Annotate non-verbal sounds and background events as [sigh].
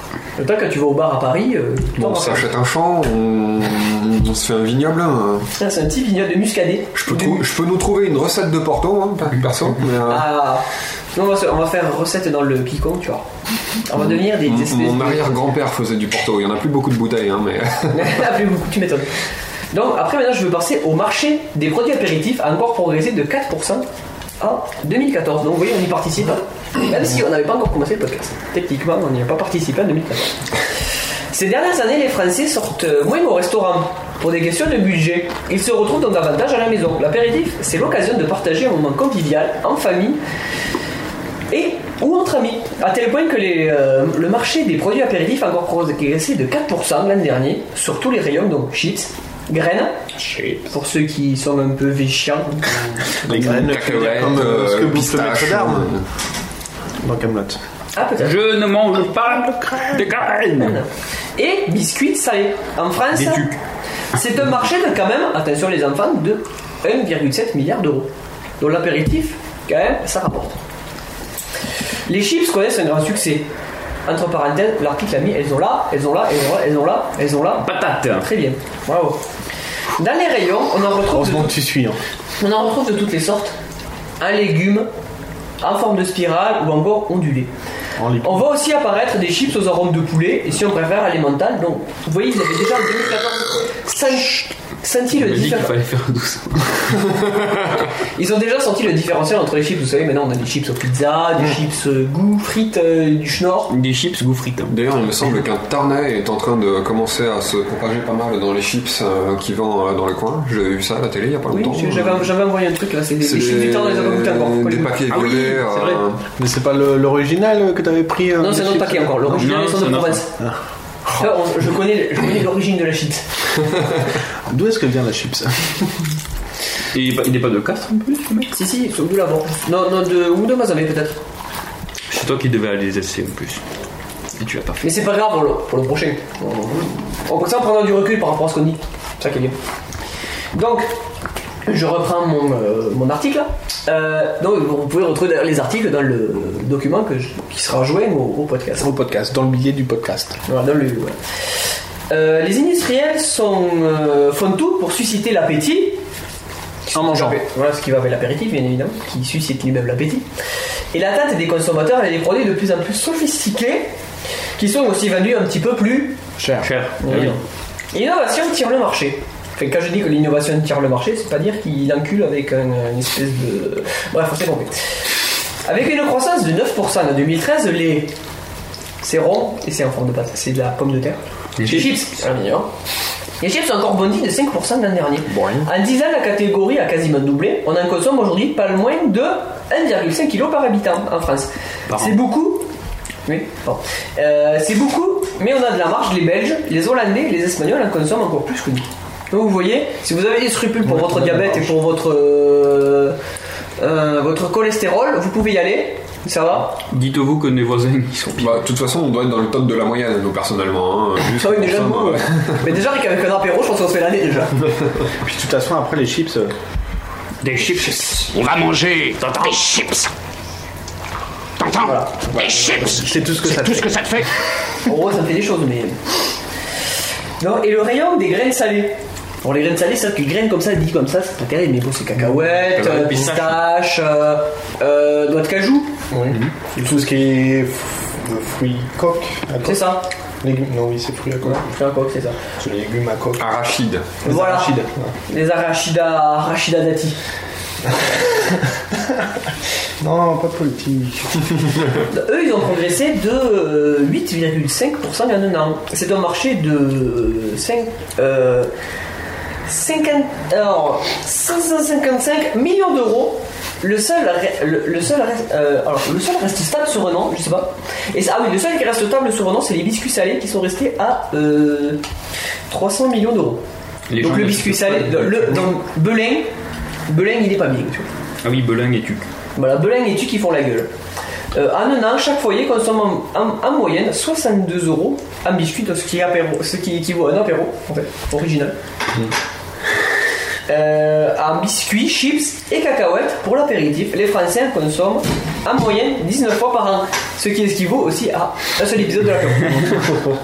Le temps que tu vas au bar à Paris, euh, tu t'en On rapportes. s'achète un champ, on, on se fait un vignoble. hein. Tiens, c'est un petit vignoble de muscadet. Je peux, trou- je peux nous trouver une recette de Porto, hein, per- perso. mais, euh, Ah, sinon, on va, se- on va faire recette dans le picon, tu vois. On va devenir des, des espèces Mm. mon de- arrière-grand-père faisait du Porto. Il y en a plus beaucoup de bouteilles, hein, [laughs] mais. Plus beaucoup, tu m'étonnes. Donc après maintenant je veux passer au marché des produits apéritifs a encore progressé de 4% en 2014. Donc vous voyez on y participe, hein. même si on n'avait pas encore commencé le podcast. Techniquement on n'y a pas participé en 2014. Ces dernières années les Français sortent euh, moins au restaurant pour des questions de budget. Ils se retrouvent donc davantage à la maison. L'apéritif c'est l'occasion de partager un moment convivial en famille et ou entre amis. À tel point que les, euh, le marché des produits apéritifs a encore progressé de 4% l'an dernier sur tous les rayons, donc chips, graines, pour ceux qui sont un peu véchiants. Les graines, Cacahuètes, comme euh, ce que euh, bouffe le pistache, maître d'armes dans Camelot. Ah, peut-être. Je ne mange pas de graines. Et biscuits salés. En France, Des tucs. c'est un marché de quand même, attention les enfants, de 1,7 milliard d'euros. Donc l'apéritif, quand même, ça rapporte. Les chips connaissent un grand succès. Entre parenthèses, l'article a mis elles ont là, elles ont là, elles ont là, elles ont là, elles ont là. Patate. Très bien, bravo. Dans les rayons, on en retrouve, Heureusement de, que tu suis. hein. on en retrouve de toutes les sortes. Un légume en forme de spirale ou encore ondulé. En libre. On voit aussi apparaître des chips aux arômes de poulet et si on préfère alimental. Donc, vous voyez, ils avaient déjà en 2014 sen- senti le Il m'a dit qu'il différen- fallait faire doucement. Ils ont déjà senti le différentiel entre les chips. Vous savez, maintenant on a des chips aux pizzas, Mm. des chips euh, goût, frites, euh, du schnorr. Des chips hein. goût frites. D'ailleurs, il me semble qu'un Tarnais est en train de commencer à se propager pas mal dans les chips euh, qui vend euh, dans le coin. J'ai vu ça à la télé il y a pas Oui, longtemps. j'ai- j'avais j'avais envoyé un truc là, c'est des, euh, C'est des chips du temps, on les a pas goûté encore. Faut pas les des goûter. paquets Ah oui, volés, c'est vrai. euh, Mais c'est pas le- l'original que t'avais pris euh, Non, des c'est un autre chips, paquet là encore. L'original, Non, ils sont c'est de un autre. province. Ah. Ça, on- je connais, je connais l'origine de la chips. D'où est-ce que vient la chips [laughs] Et il est pas- il n'est pas de Castres en plus Si, si, ils sont d'où l'avant Non, non, de, ou de Mazamet peut-être. C'est toi qui devais aller les essayer en plus. Et tu l'as pas fait. Mais c'est pas grave pour le, pour le prochain. On- On comme ça, on prendra du recul par rapport à ce qu'on dit. C'est ça qui est bien. Donc, Je reprends mon, euh, mon article. là. Euh, donc vous pouvez retrouver d'ailleurs les articles dans le document que je- qui sera joint au, au podcast. Au podcast, dans le billet du podcast. Voilà, dans le- ouais. Euh, les industriels sont, euh, font tout pour susciter l'appétit. En mangeant. Voilà ce qui va avec l'apéritif, bien évidemment, qui suscite lui-même l'appétit. Et l'attente des consommateurs est des produits de plus en plus sophistiqués qui sont aussi vendus un petit peu plus Cher. Cher. Ah oui. L'innovation tire le marché. Enfin, quand je dis que l'innovation tire le marché, c'est pas dire qu'il encule avec un- une espèce de. Bref, on s'est compris. Avec une croissance de 9% en 2013, les. C'est rond et c'est en forme de pâte. C'est de la pomme de terre. Les chips, un million. Les chips ont encore bondi de 5% l'an dernier. En 10 ans, la catégorie a quasiment doublé. On en consomme aujourd'hui pas le moins de 1,5 kg par habitant en France. C'est beaucoup. Oui, bon. Euh, c'est beaucoup, mais on a de la marge. Les Belges, les Hollandais, les Espagnols en consomment encore plus que nous. Donc vous voyez, si vous avez des scrupules pour votre diabète et pour votre euh, euh, votre cholestérol, vous pouvez y aller. Ça va Dites-vous que nos voisins, ils sont pires. Bah, de toute façon, on doit être dans le top de la moyenne, nous, personnellement. hein. Juste Ah oui, pour déjà, ça, nous, bah, [laughs] Mais déjà, avec- avec un apéro, je pense qu'on se fait l'année déjà. Puis de toute façon, après les chips. euh, Des chips. On va manger des chips. T'entends Des chips. C'est tout ce que ça Tout fait. ce que ça te fait. En gros, ça me fait des choses, mais. Non, et le rayon des graines salées. Bon, les graines salées, c'est que les graines comme ça, dit comme ça, c'est pas terrible, mais bon, c'est cacahuètes, Cacahuètes, euh, pistaches, euh, euh, noix de cajou, Et Tout ce qui est f- euh, fruits coques. à c'est coque. ça. Légumes. Non, oui, c'est fruits à coque. C'est un coq, c'est ça. C'est les légumes à coque. Arachide. Les voilà. arachides. Les arachidas, arachida dati. Non, pas politique. Eux, ils ont progressé de euh, 8,5% il y a un an. C'est un marché de 5, euh, 50 alors, 555 millions d'euros. Le seul, re- le, le seul, reste- euh, alors, le seul reste stable sur un an, je sais pas. Et, ça- ah oui, le seul qui reste stable sur un an, c'est les biscuits salés qui sont restés à euh, 300 millions d'euros. Les Donc gens, le ils- biscuit salé, le, donc Belin, Belin il est pas bien. Tu vois. Ah oui, Belin et tu. Voilà, Belin et tu qui font la gueule. Euh, en un an, chaque foyer consomme en, en- en moyenne 62 euros en biscuits, donc ce qui, est apéro- ce qui équivaut à un apéro, en fait, original. Euh, en biscuits, chips et cacahuètes pour l'apéritif, les Français en consomment en moyenne 19 fois par an, ce qui équivaut aussi à un seul épisode de la Cour.